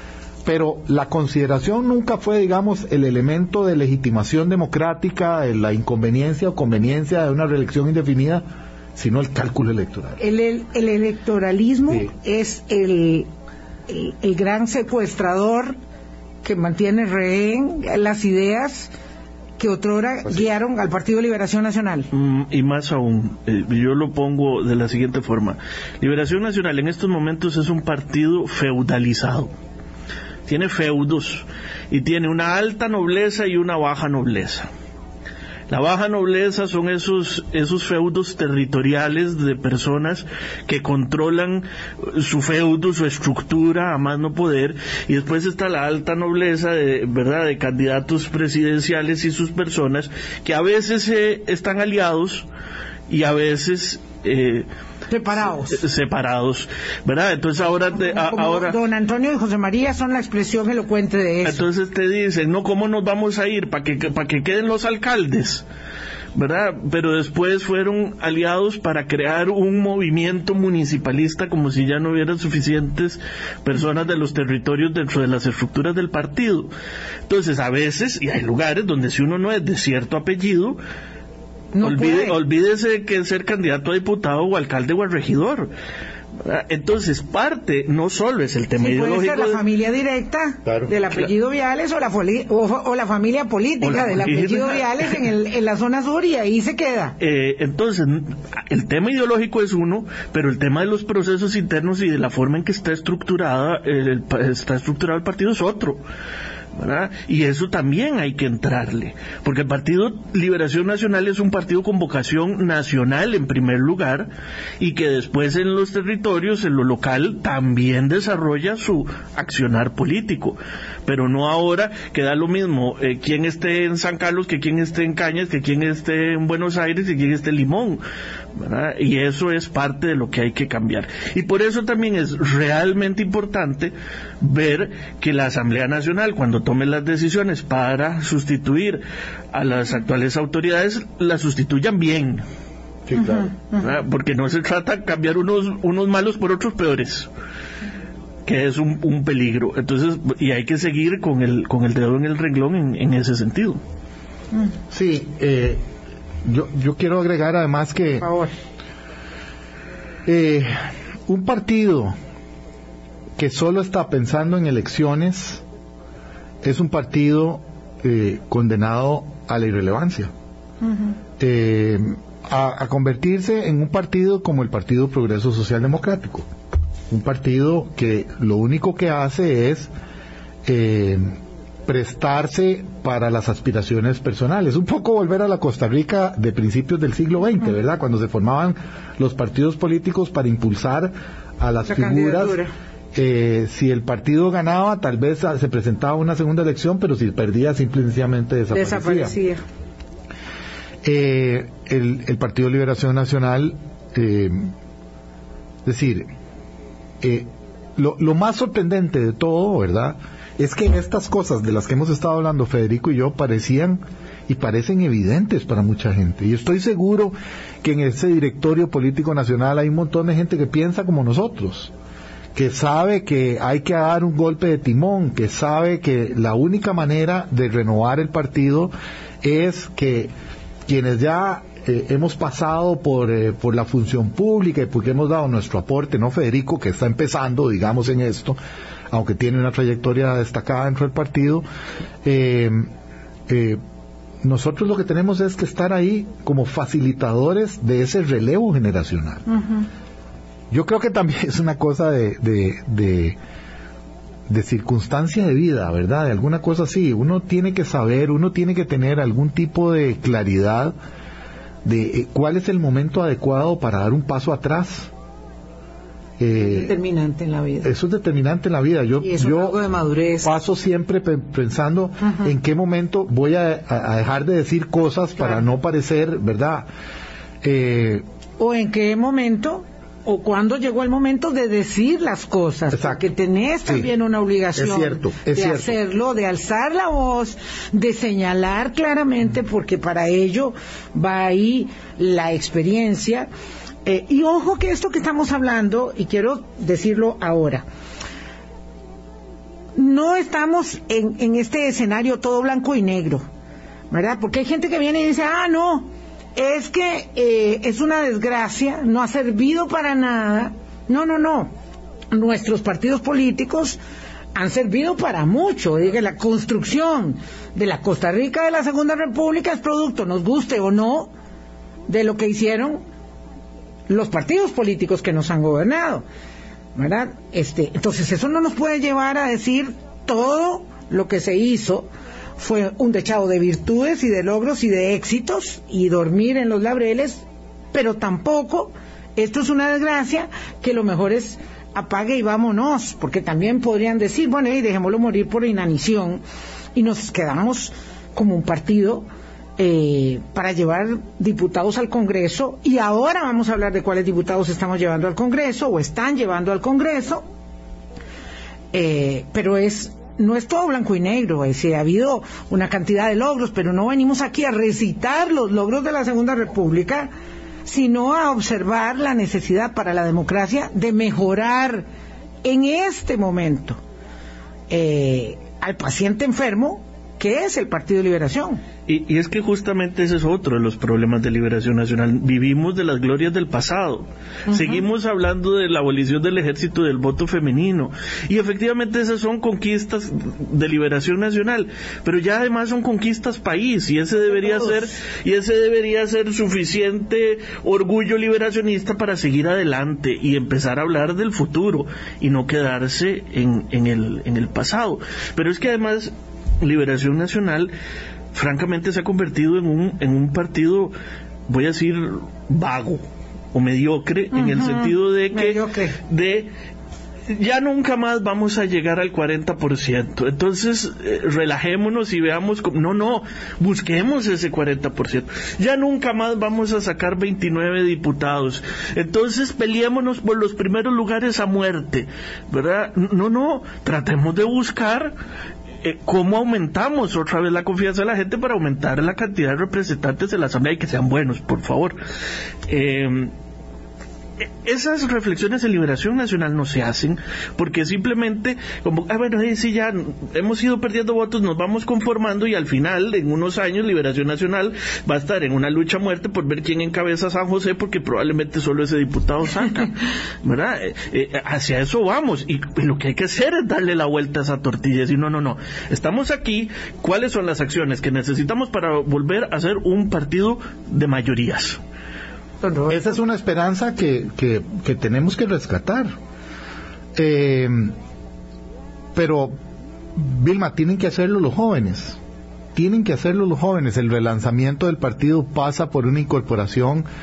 Pero la consideración nunca fue, digamos, el elemento de legitimación democrática, de la inconveniencia o conveniencia de una reelección indefinida, sino el cálculo electoral. El, electoralismo es el, el gran secuestrador que mantiene rehén las ideas que otrora pues guiaron al Partido de Liberación Nacional. Mm, y más aún, eh, yo lo pongo de la siguiente forma. Liberación Nacional en estos momentos es un partido feudalizado. Tiene feudos y tiene una alta nobleza y una baja nobleza. La baja nobleza son esos, esos feudos territoriales de personas que controlan su feudo, su estructura a más no poder, y después está la alta nobleza de, ¿verdad? de candidatos presidenciales y sus personas que a veces eh, están aliados y a veces eh, separados. Separados, ¿verdad? Entonces ahora... ahora don Antonio y José María son la expresión elocuente de eso. Entonces te dicen, no, ¿cómo nos vamos a ir? ¿Para que, para que queden los alcaldes? ¿verdad? Pero después fueron aliados para crear un movimiento municipalista como si ya no hubieran suficientes personas de los territorios dentro de las estructuras del partido. Entonces, a veces, y hay lugares donde si uno no es de cierto apellido, olvídese que ser candidato a diputado o alcalde o al regidor. Entonces, parte no solo es el tema ideológico. Puede la familia directa del apellido Viales o la, o, la familia política del apellido Viales en, el, en, la zona sur y ahí se queda. Eh, entonces, el tema ideológico es uno, pero el tema de los procesos internos y de la forma en que está estructurada está estructurado el partido es otro. Y eso también hay que entrarle, porque el Partido Liberación Nacional es un partido con vocación nacional en primer lugar y que después en los territorios, en lo local, también desarrolla su accionar político, pero no ahora que da lo mismo eh, quien esté en San Carlos que quien esté en Cañas, que quien esté en Buenos Aires y quien esté en Limón, y eso es parte de lo que hay que cambiar. Y por eso también es realmente importante ver que la Asamblea Nacional, cuando tome las decisiones para sustituir a las actuales autoridades, las sustituyan bien. Porque no se trata de cambiar unos, unos malos por otros peores que es un, peligro. Entonces, y hay que seguir con el, con el dedo en el renglón en, ese sentido. Sí, eh, yo, yo quiero agregar además que eh, un partido que solo está pensando en elecciones es un partido eh, condenado a la irrelevancia. Eh, a, convertirse en un partido como el Partido Progreso Social Democrático. Un partido que lo único que hace es prestarse para las aspiraciones personales. Un poco volver a la Costa Rica de principios del siglo XX, ¿verdad? Cuando se formaban los partidos políticos para impulsar a las figuras. Eh, si el partido ganaba, tal vez se presentaba una segunda elección, pero si perdía, simplemente desaparecía. Eh, el, Partido Liberación Nacional, eh, es decir, lo, lo más sorprendente de todo, ¿verdad? es que estas cosas de las que hemos estado hablando Federico y yo parecían y parecen evidentes para mucha gente. Y estoy seguro que en ese directorio político nacional hay un montón de gente que piensa como nosotros, que sabe que hay que dar un golpe de timón, que sabe que la única manera de renovar el partido es que quienes ya eh, hemos pasado por, eh, por la función pública y porque hemos dado nuestro aporte, ¿no, Federico? Que está empezando, digamos, en esto, aunque tiene una trayectoria destacada dentro del partido, eh, eh, nosotros lo que tenemos es que estar ahí como facilitadores de ese relevo generacional. Yo creo que también es una cosa de, de, de, circunstancia de vida, ¿verdad? De alguna cosa así. Uno tiene que saber, uno tiene que tener algún tipo de claridad de eh, cuál es el momento adecuado para dar un paso atrás. Eh, determinante en la vida. Eso es determinante en la vida. Yo, yo de madurez. paso siempre pensando en qué momento voy a, dejar de decir cosas para no parecer, ¿verdad? Eh, o en qué momento o cuando llegó el momento de decir las cosas, que tenés también una obligación de hacerlo, de alzar la voz, de señalar claramente, porque para ello va ahí la experiencia. Eh, y ojo que esto que estamos hablando, y quiero decirlo ahora, no estamos en, en este escenario todo blanco y negro, ¿verdad? Porque hay gente que viene y dice, ah, no, es que eh, es una desgracia, no ha servido para nada. No, no, no. Nuestros partidos políticos han servido para mucho. Diga, la construcción de la Costa Rica de la Segunda República es producto, nos guste o no, de lo que hicieron los partidos políticos que nos han gobernado. ¿Verdad? Este, entonces, eso no nos puede llevar a decir todo lo que se hizo fue un dechado de virtudes y de logros y de éxitos y dormir en los labreles, pero tampoco, esto es una desgracia, que lo mejor es apague y vámonos, porque también podrían decir, bueno, y dejémoslo morir por inanición y nos quedamos como un partido eh, para llevar diputados al Congreso y ahora vamos a hablar de cuáles diputados estamos llevando al Congreso o están llevando al Congreso, eh, pero es no es todo blanco y negro, es ha habido una cantidad de logros, pero no venimos aquí a recitar los logros de la Segunda República, sino a observar la necesidad para la democracia de mejorar en este momento eh, al paciente enfermo, que es el Partido de Liberación. Y, es que justamente ese es otro de los problemas de liberación nacional. Vivimos de las glorias del pasado. Seguimos hablando de la abolición del ejército del voto femenino. Y efectivamente esas son conquistas de liberación nacional. Pero ya además son conquistas país. Y ese debería ser, y ese debería ser suficiente orgullo liberacionista para seguir adelante y empezar a hablar del futuro y no quedarse en, en, el, en el pasado. Pero es que además Liberación Nacional francamente se ha convertido en un, en un partido, voy a decir, vago o mediocre, en el sentido de que de ya nunca más vamos a llegar al 40%. Entonces, eh, relajémonos y veamos, no, no, busquemos ese 40%. Ya nunca más vamos a sacar 29 diputados. Entonces, peleémonos por los primeros lugares a muerte, ¿verdad? No, no, tratemos de buscar eh, ¿cómo aumentamos otra vez la confianza de la gente para aumentar la cantidad de representantes de la Asamblea y que sean buenos, por favor? Eh, esas reflexiones de liberación nacional no se hacen porque simplemente como ah, bueno sí ya hemos ido perdiendo votos nos vamos conformando y al final en unos años liberación nacional va a estar en una lucha a muerte por ver quién encabeza San José porque probablemente solo ese diputado saca verdad eh, eh, hacia eso vamos y, lo que hay que hacer es darle la vuelta a esa tortilla y decir no no no. Estamos aquí cuáles son las acciones que necesitamos para volver a ser un partido de mayorías esa es una esperanza que, que, tenemos que rescatar. Eh, pero, Vilma, tienen que hacerlo los jóvenes. Tienen que hacerlo los jóvenes. El relanzamiento del partido pasa por una incorporación